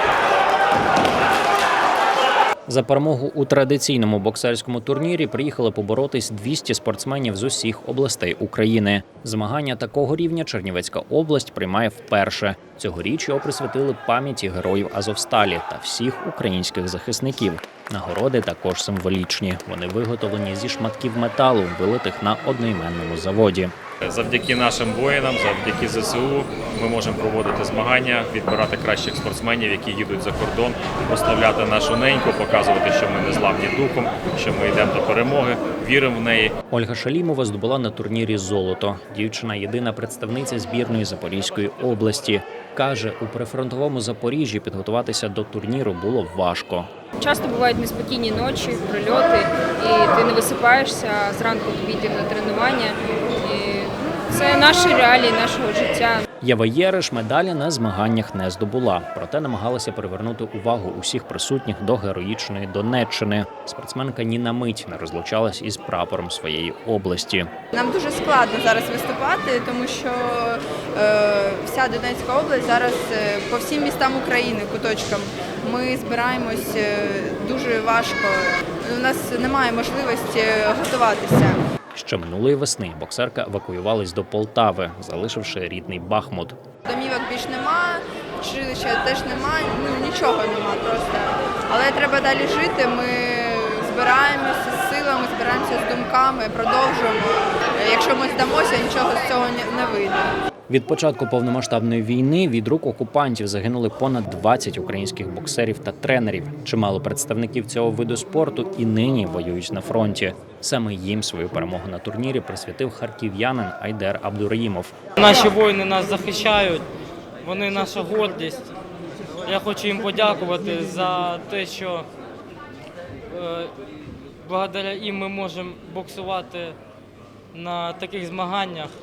За перемогу у традиційному боксерському турнірі приїхали поборотись 200 спортсменів з усіх областей України. Змагання такого рівня Чернівецька область приймає вперше. Цьогоріч його присвятили пам'яті героїв Азовсталі та всіх українських захисників. Нагороди також символічні. Вони виготовлені зі шматків металу, вилитих на одноіменному заводі. Завдяки нашим воїнам, завдяки ЗСУ, ми можемо проводити змагання, відбирати кращих спортсменів, які їдуть за кордон, прославляти нашу неньку, показувати, що ми не зламні духом, що ми йдемо до перемоги, віримо в неї. Ольга Шалімова здобула на турнірі золото. Дівчина єдина представниця збірної Запорізької області. Каже, у прифронтовому Запоріжжі підготуватися до турніру було важко. Часто бувають неспокійні ночі, прильоти, і ти не висипаєшся, а зранку тобі йти на тренування. І це наші реалії нашого життя. Єва Єриш медалі на змаганнях не здобула, проте намагалася привернути увагу усіх присутніх до героїчної Донеччини. Спортсменка ні на мить не розлучалась із прапором своєї області. Нам дуже складно зараз виступати, тому що е, вся Донецька область зараз е, по всім містам України куточкам. Ми збираємось е, дуже важко. У нас немає можливості готуватися. Ще минулої весни боксерка евакуювалась до Полтави, залишивши рідний Бахмут. Домівок більш нема, жилища теж нема, ну нічого нема просто. Але треба далі жити. Ми збираємося з силами, збираємося з думками, продовжуємо. Якщо ми здамося, нічого з цього не вийде. Від початку повномасштабної війни від рук окупантів загинули понад 20 українських боксерів та тренерів. Чимало представників цього виду спорту і нині воюють на фронті. Саме їм свою перемогу на турнірі присвятив харків'янин Айдер Абдураїмов. Наші воїни нас захищають, вони наша гордість. Я хочу їм подякувати за те, що е, благодаря їм ми можемо боксувати на таких змаганнях.